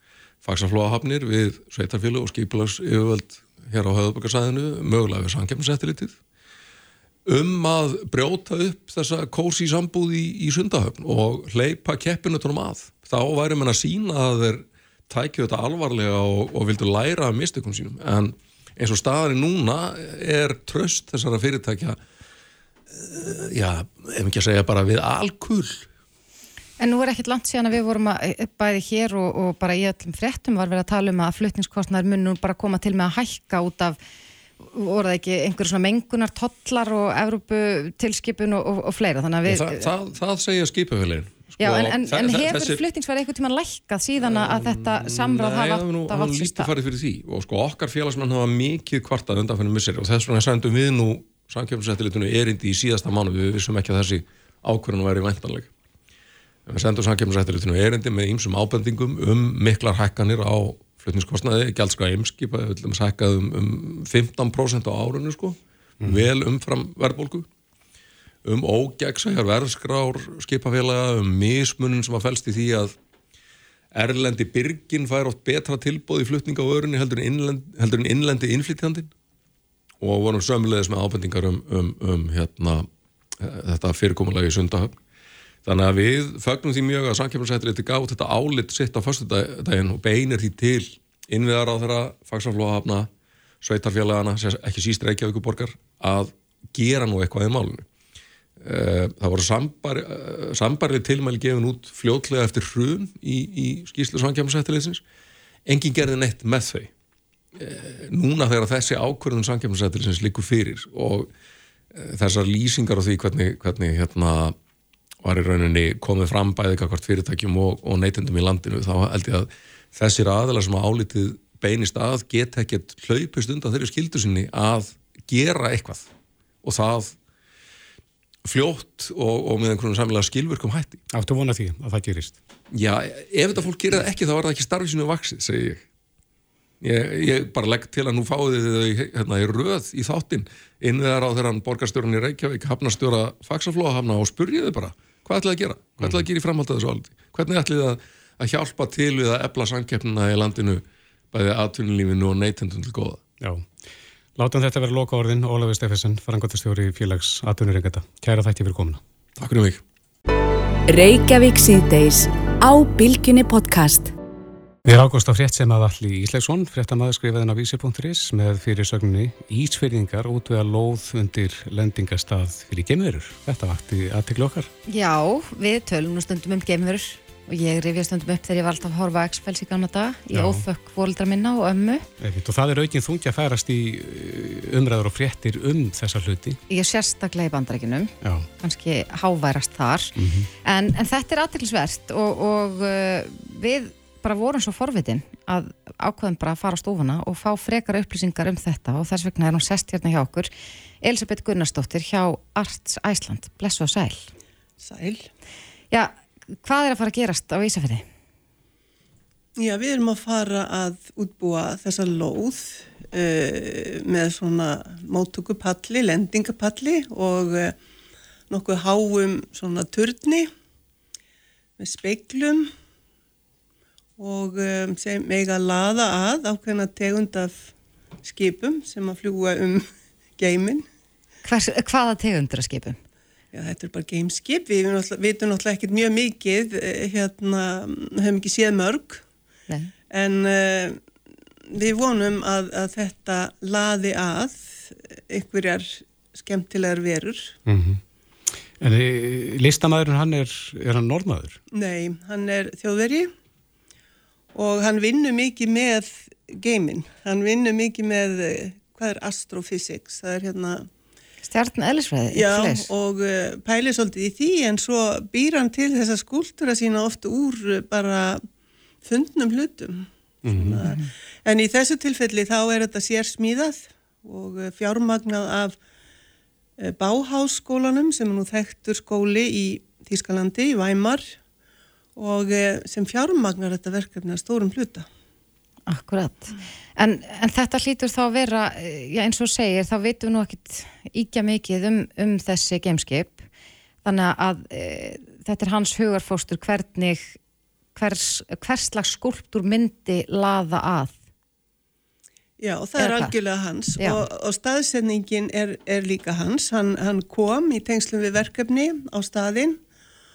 fagsaflóahafnir, við sveitarfjölu og skipulags yfirvöld hér á höfðböggarsæðinu, mögulega við samkeppnisettilitið um að brjóta upp þessa kósi sambúð í, í sundahöfn og hleypa keppinutunum að. Þá væri mann að sína að þeir tækju þetta alvarlega og, og vildu læra sínum. En eins og staðari núna er tröst þessara fyrirtækja uh, já, ef ekki að segja bara við alkull. En nú er ekkit langt síðan að við vorum að bæði hér og, og bara í öllum fréttum var verið að tala um að flutningskostnar mun nú bara koma til með að hækka út af voru það ekki einhverjum svona mengunar tollar og Evrópu tilskipun og, og, og fleira þannig að við það, það, það segja skipafélagin Já, en, en, en hefur þessi... flutningsverði einhvern tíman lækkað síðan að þetta samráð hafa átt Nei, að hann lítið farið fyrir því. Og sko okkar félagsmenn hafa mikið kvartað undanfennum misseri og þess vegna sendum við nú samkjöfnsettilitinu erindi í síðasta mánu við vissum ekki að þessi ákvörðun væri væntanleg. Við sendum samkjöfnsettilitinu erindi með ýmsum ábendingum um miklar hækkanir á flutningskostnaði, gældska eimskipa við viljum hækkað um, um 15% á árunni sko, vel umfram verðbólgu um ógegnsæjar verðskrár skipafélaga, um mismunin sem að fælst í því að erlendi byrgin fær oft betra tilbóð í flutninga á örunni heldur en, innlend, heldur en innlendi innflytjandin og vorum sömulegis með ábendingar um, um, um hérna, þetta fyrirkomulagi í sundahöfn. Þannig að við fögnum því mjög að samkjöfnarsættir gátt þetta álit sitt á fyrstudaginn og beinir því til innviðar á þeirra fagsaflóhafna, sveitarfélagana, ekki síst Reykjavíkuborgar að gera nú eitthvað í málunum. Það voru sambar, sambarlega tilmæli gefin út fljótlega eftir hrun í, í skýrslu samkjöfnarsættileysins. Engin gerði neitt með þau. Núna þegar þessi ákvörðun samkjöfnarsættileysins likur fyrir og þessar lýsingar á því hvernig, hvernig hérna var í rauninni komið fram bæðið kakvart fyrirtækjum og, og neytendum í landinu þá held ég að þessir aðelar sem álitið beinist að geta ekkert hlaupist undan þeirri skildu sinni að gera eitthvað og það fljótt og, og með einhvern samlega skilvirkum hætti. Áttu vona því að það gerist? Já, ef þetta fólk gerir það ekki þá er það ekki starfið sinu vaksið, segi ég. Ég, ég bara legg til að nú fáið þið hérna, í röð í þáttinn innveðar á þeirran borgarstjórun í Reykjavík hafnastjóra fagsaflóhafna og spurjiði bara hvað ætlaði að gera, hvað ætlaði að gera í framhaldið þessu áldi, hvernig ætlaði að, að hjálpa til við að ebla samkeppnina í landinu bæði aðtunulífinu og neytendun til góða. Já, látum þetta vera loka orðin, Ólafur Steffensen, farangotastjóri félags aðtunuringata. Kæra þætti fyrir komuna. Takk fyrir mig. Reykjavík síðdeis á Bilginni podcast. Við erum ágóðst á frétt sem að allir Íslegsson, fréttamaður skrifaðin á vísi.is með fyrir sögninni Ísfyrðingar út við að lóð undir lendingastað fyrir gemurur. Þetta vakti aðtiklu okkar. Já, við tölum nú stundum um geimverur og ég rifja stundum upp þegar ég var alltaf að horfa X-Files í gamla dag, í Já. óþökk fóldra minna og ömmu. Einmitt, Og það er aukinn þungi að færast í uh, umræður og fréttir um þessa hluti. Ég er sérstaklega í bandarækinum, Já, kannski háværast þar, en, en þetta er aðtilsvert og, og uh, við bara vorum svo forvitin að ákveðum bara að fara á stofuna og fá frekara upplýsingar um þetta. Og þess vegna er hún sest hérna hjá okkur Elisabeth Gunnarsdóttir hjá Arts Æsland, blessu og sæl. Sæl. Já, hvað er að fara að gerast á Ísafjörði? Já, við erum að fara að útbúa þessa lóð uh, með svona móttökupalli, lendingapalli og uh, nokkuð háum svona turni með speiklum og um, sem eiga að laða að ákveðna tegund af skipum sem að fljúa um geimin. Hvers, hvaða tegundur að skipum? Já, þetta er bara geimskip. Við veitum náttúrulega ekkert mjög mikið, eh, hérna, höfum ekki séð mörg, Nei. en uh, við vonum að, að þetta laði að einhverjar skemmtilegar verur. Mm -hmm. En listamæðurinn, hann er, er hann norðmaður? Nei, hann er þjóðveri og hann vinnur mikið með geiminn. Hann vinnur mikið með, hvað er astrophysics? Það er hérna... Stjarn eðlisfræði? Já, fleis. og uh, pælir svolítið í því en svo býr hann til þessa skúltura sína ofta úr uh, bara fundnum hlutum. Mm -hmm. En í þessu tilfelli þá er þetta sér smíðað og uh, fjármagnað af Báháskólanum sem er nú þekktur skóli í Þískalandi, í Væmar og sem fjármagnar þetta verkefni að stórum hluta. Akkurat. En, en þetta hlýtur þá að vera, já eins og segir, þá veitum við nú ekkit íkja mikið um, um þessi gameskip. Þannig að e, þetta er hans hugarfóstur hvernig, hvers, hvers slags skulptur myndi laða að. Já, það er, er algjörlega hans og, og staðsendingin er, er líka hans. Hann, hann kom í tengslum við verkefni á staðinn